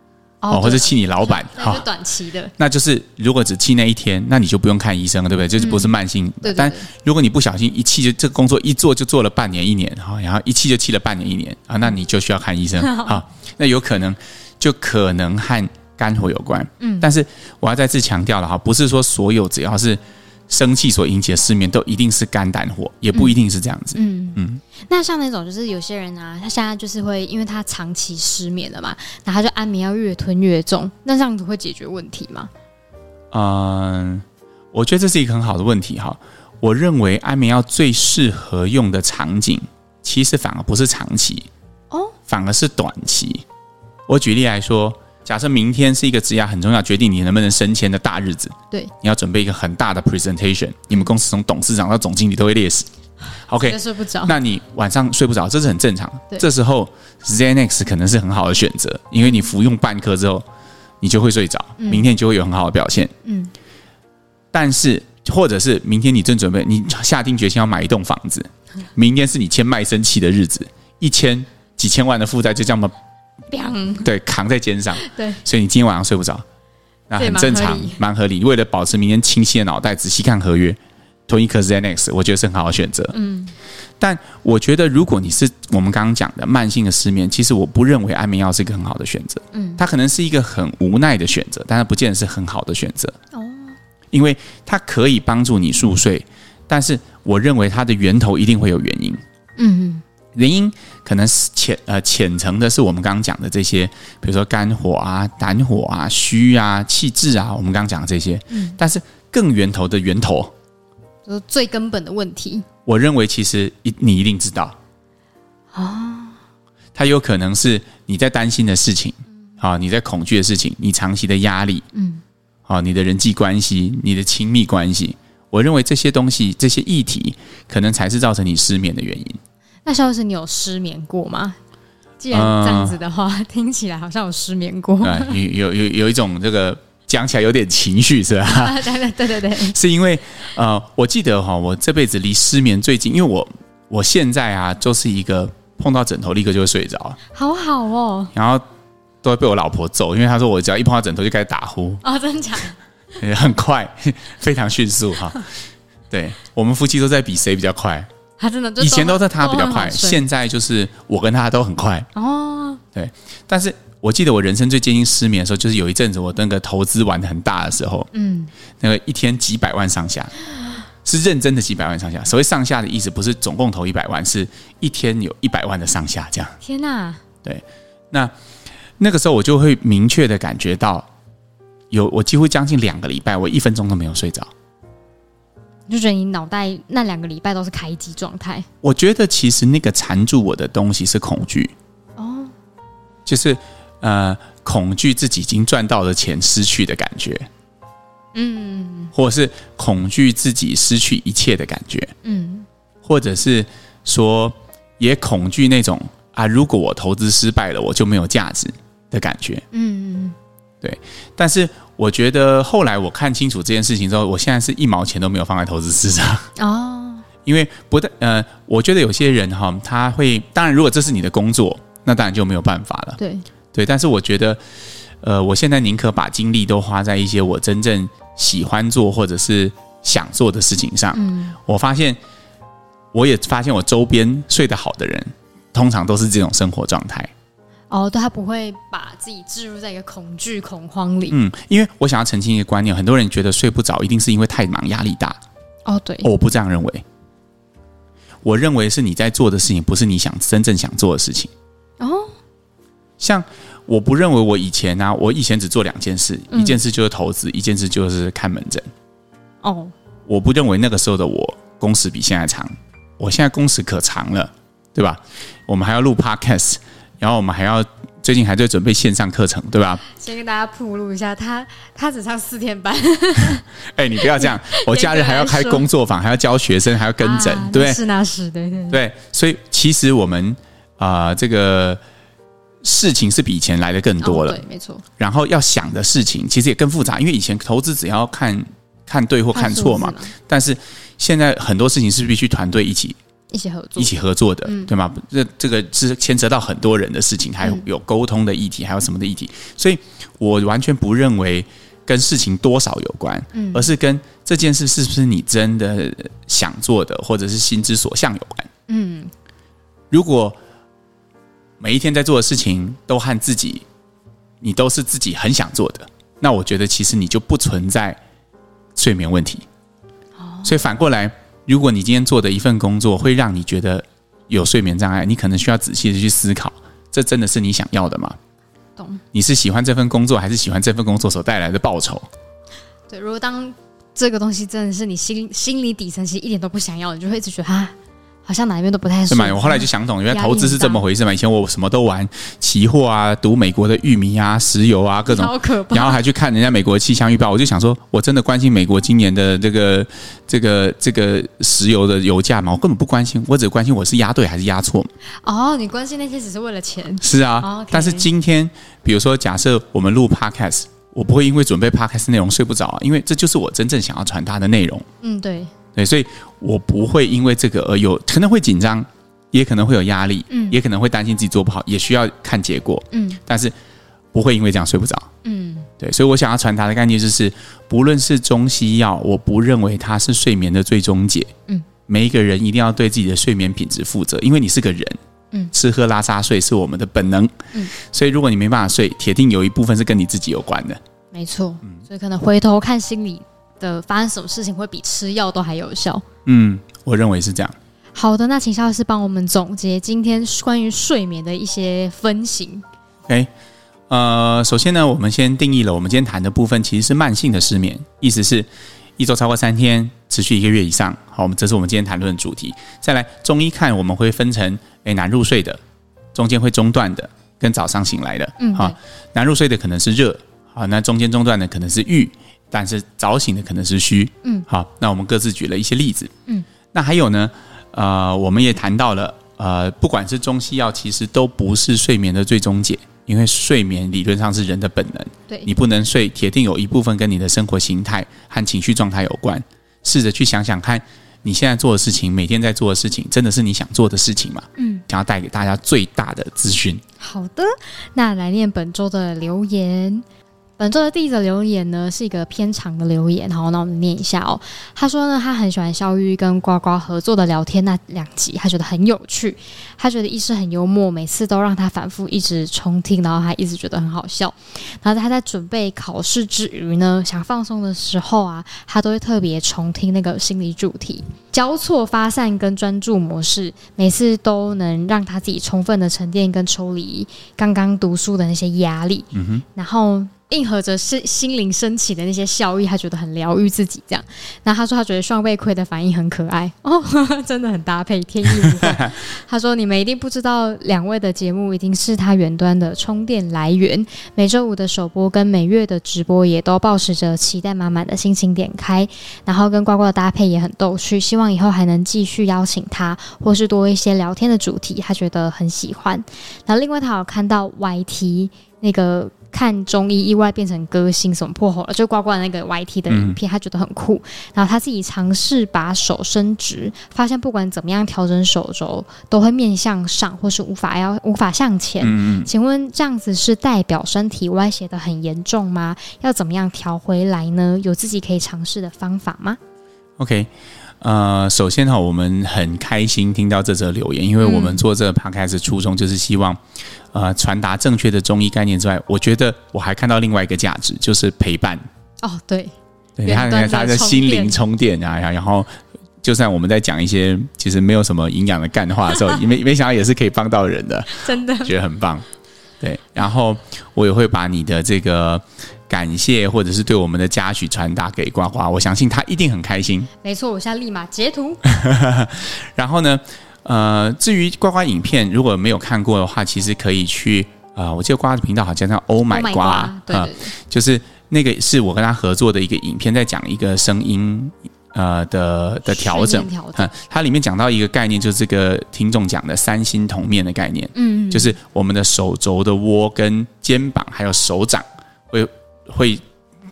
哦，或者啊对气你老板，那就短期的，那就是如果只气那一天，那你就不用看医生了，对不对？就是不是慢性。对对但对，如果你不小心一气就这个工作一做就做了半年一年，哈，然后一气就气了半年一年啊，那你就需要看医生啊。那有可能就可能和肝火有关。嗯，但是我要再次强调了哈，不是说所有只要是生气所引起的失眠都一定是肝胆火，也不一定是这样子。嗯嗯。那像那种就是有些人啊，他现在就是会因为他长期失眠了嘛，然后他就安眠药越吞越重，那这样子会解决问题吗？嗯，我觉得这是一个很好的问题哈。我认为安眠药最适合用的场景，其实反而不是长期哦，反而是短期。我举例来说，假设明天是一个职涯很重要、决定你能不能升迁的大日子，对，你要准备一个很大的 presentation，你们公司从董事长到总经理都会列死。OK，就睡不着。那你晚上睡不着，这是很正常的。对这时候 Xanax 可能是很好的选择，因为你服用半颗之后，你就会睡着，明天就会有很好的表现。嗯，但是或者是明天你正准备，你下定决心要买一栋房子，明天是你签卖身契的日子，一千几千万的负债就这么砰，对扛在肩上，嗯对，所以你今天晚上睡不着，那这也很蛮正合常理，蛮合理。为了保持明天清晰的脑袋，仔细看合约，吞一颗 Xanax，我觉得是很好的选择。嗯，但我觉得如果你是我们刚刚讲的慢性的失眠，其实我不认为安眠药是一个很好的选择。嗯，它可能是一个很无奈的选择，但它不见得是很好的选择。哦，因为它可以帮助你入睡，但是我认为它的源头一定会有原因。嗯，原因可能是浅呃浅层的是我们刚刚讲的这些，比如说肝火啊、胆火啊、虚啊、气滞啊，我们刚刚讲的这些。嗯，但是更源头的源头，就是最根本的问题。我认为其实一你一定知道啊，哦它有可能是你在担心的事情，啊，你在恐惧的事情，你长期的压力，嗯，啊，你的人际关系，你的亲密关系，我认为这些东西，这些议题，可能才是造成你失眠的原因。那肖老师，你有失眠过吗？既然这样子的话，听起来好像有失眠过。呃啊，有有有有一种这个讲起来有点情绪是吧？ 对对对对对，是因为呃，我记得哈、我这辈子离失眠最近，因为我我现在啊，就是一个碰到枕头立刻就会睡着，好好哦，然后都会被我老婆揍，因为她说我只要一碰到枕头就开始打呼， 啊、真假？也很快，非常迅速哈。对我们夫妻都在比谁比较快， 他真的就以前都是他比较都很快，好睡现在就是我跟他都很快。哦，但是我记得我人生最接近失眠的时候，就是有一阵子我那个投资玩的很大的时候，嗯，那个一天几百万上下，是认真的几百万上下。所谓上下的意思，不是总共投一百万，是一天有一百万的上下这样。天哪，那个时候我就会明确的感觉到，有我几乎将近两个礼拜，我一分钟都没有睡着。你就觉得你脑袋那两个礼拜都是开机状态我觉得其实那个缠住我的东西是恐惧，哦，就是呃恐惧自己已经赚到的钱失去的感觉，嗯或者是恐惧自己失去一切的感觉，嗯，或者是说也恐惧那种啊，如果我投资失败了，我就没有价值的感觉。嗯，但是我觉得后来我看清楚这件事情之后，我现在是一毛钱都没有放在投资市场。哦，因为不但呃，我觉得有些人哈，他会当然，如果这是你的工作，那当然就没有办法了。对，对，但是我觉得，呃，我现在宁可把精力都花在一些我真正喜欢做或者是想做的事情上。嗯，我发现，我也发现我周边睡得好的人，通常都是这种生活状态。哦，对他不会把自己置入在一个恐惧恐慌里，嗯，因为我想要澄清一个观念，很多人觉得睡不着一定是因为太忙、压力大。哦，对，我不这样认为，我认为是你在做的事情，不是你想真正想做的事情。哦，像我不认为我以前啊，我以前只做两件事，嗯一件事就是投资，一件事就是看门诊。哦，我不认为那个时候的我工时比现在长，我现在工时可长了，对吧？我们还要录 podcast，然后我们还要最近还在准备线上课程，对吧？先跟大家铺路一下，他他只上四天班，哎，你不要这 样，我假日还要开工作坊，还要教学生，还要跟诊，啊对那不是那是，对对对？对，所以其实我们啊、这个事情是比以前来的更对，多了。哦对，没错，然后要想的事情其实也更复杂，因为以前投资只要看看对或看错嘛数，字，但是现在很多事情是必须团队一起一起合作，一起合作的，嗯对吗？这这个是牵扯到很多人的事情，还有嗯有沟通的议题，还有什么的议题，所以我完全不认为跟事情多少有关，嗯而是跟这件事是不是你真的想做的，或者是心之所向有关。嗯，如果每一天在做的事情都和自己，你都是自己很想做的，那我觉得其实你就不存在睡眠问题。所以反过来，如果你今天做的一份工作会让你觉得有睡眠障碍，你可能需要仔细的去思考，这真的是你想要的吗？懂。你是喜欢这份工作，还是喜欢这份工作所带来的报酬？对，如果当这个东西真的是你心心里底层其实一点都不想要，你就会一直觉得啊，好像哪一边都不太对顺。嘛？我后来就想懂，原来投资是这么回事嘛。以前我什么都玩，期货啊，赌美国的玉米啊、石油啊，各种好可怕。然后还去看人家美国气象预报，我就想说，我真的关心美国今年的这个、这个、这个石油的油价吗？我根本不关心，我只关心我是押对还是押错。哦，你关心那些只是为了钱，是啊，哦，OK 但是今天，比如说，假设我们录 podcast，我不会因为准备 podcast 内容睡不着啊，因为这就是我真正想要传达的内容。嗯，对，对，所以我不会因为这个而有可能会紧张，也可能会有压力，嗯也可能会担心自己做不好，也需要看结果，嗯但是不会因为这样睡不着。嗯，对，所以我想要传达的概念就是，不论是中西药，我不认为它是睡眠的最终解。嗯，每一个人一定要对自己的睡眠品质负责，因为你是个人。嗯吃喝拉撒睡是我们的本能。嗯，所以如果你没办法睡，铁定有一部分是跟你自己有关的。没错。所以可能回头看心理的发生什么事情，会比吃药都还有效。嗯，我认为是这样。好的，那请肖老师帮我们总结今天关于睡眠的一些分型。 OK，呃，首先呢，我们先定义了我们今天谈的部分其实是慢性的失眠，意思是一周超过三天，持续一个月以上。好，我们这是我们今天谈论的主题。再来，中医看我们会分成诶难入睡的，中间会中断的，跟早上醒来的。嗯，好，难入睡的可能是热，好，那中间中断的可能是郁，但是早醒的可能是虚。嗯，好，那我们各自举了一些例子。嗯，那还有呢，呃，我们也谈到了，呃，不管是中西药，其实都不是睡眠的最终解，因为睡眠理论上是人的本能，对，你不能睡，铁定有一部分跟你的生活形态和情绪状态有关。试着去想想看，你现在做的事情，每天在做的事情，真的是你想做的事情吗？嗯，想要带给大家最大的资讯。好的，那来念本周的留言。本周的第一则留言呢，是一个偏长的留言，好，那我们念一下哦。他说呢，他很喜欢肖玉跟呱呱合作的聊天那两集，他觉得很有趣，他觉得医师很幽默，每次都让他反复一直重听，然后他一直觉得很好笑。然后他在准备考试之余呢，想放松的时候啊，他都会特别重听那个心理主题，交错发散跟专注模式，每次都能让他自己充分的沉淀跟抽离刚刚读书的那些压力。嗯哼，然后应和着是心灵升起的那些效益，他觉得很疗愈自己这样。那他说他觉得双倍亏的反应很可爱 哦，真的很搭配，天衣无缝。 他说你们一定不知道，两位的节目已经是他远端的充电来源，每周五的首播跟每月的直播也都保持着期待满满的心情点开，然后跟呱呱的搭配也很逗趣，希望以后还能继续邀请他，或是多一些聊天的主题，他觉得很喜欢。然后另外他有看到 YT 那个看中医意外变成歌星什么破喉了，就呱呱的那个 YT 的影嗯片，他觉得很酷。然后他自己尝试把手伸直，发现不管怎么样调整手肘，都会面向上或是无法要无法向前。嗯嗯，请问这样子是代表身体歪斜的很严重吗？要怎么样调回来呢？有自己可以尝试的方法吗？ OK，呃，首先哈，我们很开心听到这则留言，因为嗯我们做这个 podcast 的初衷就是希望，呃，传达正确的中医概念之外，我觉得我还看到另外一个价值，就是陪伴。哦，对，对，远他端的他的充心电灵充电啊，然后就算我们在讲一些其实没有什么营养的干话的时 候，也没没想到也是可以帮到人 的。真的，觉得很棒。对，然后我也会把你的这个感谢或者是对我们的嘉许传达给呱呱，我相信他一定很开心。没错，我现在立马截图。然后呢，呃，至于呱呱影片，如果没有看过的话，其实可以去呃，我记得呱呱的频道好像叫 Oh My 呱，啊，对对对，就是那个是我跟他合作的一个影片，在讲一个声音呃的的调整训练。调整嗯，它里面讲到一个概念，就是这个听众讲的三心同面的概念。嗯，嗯就是我们的手肘的窝跟肩膀还有手掌会会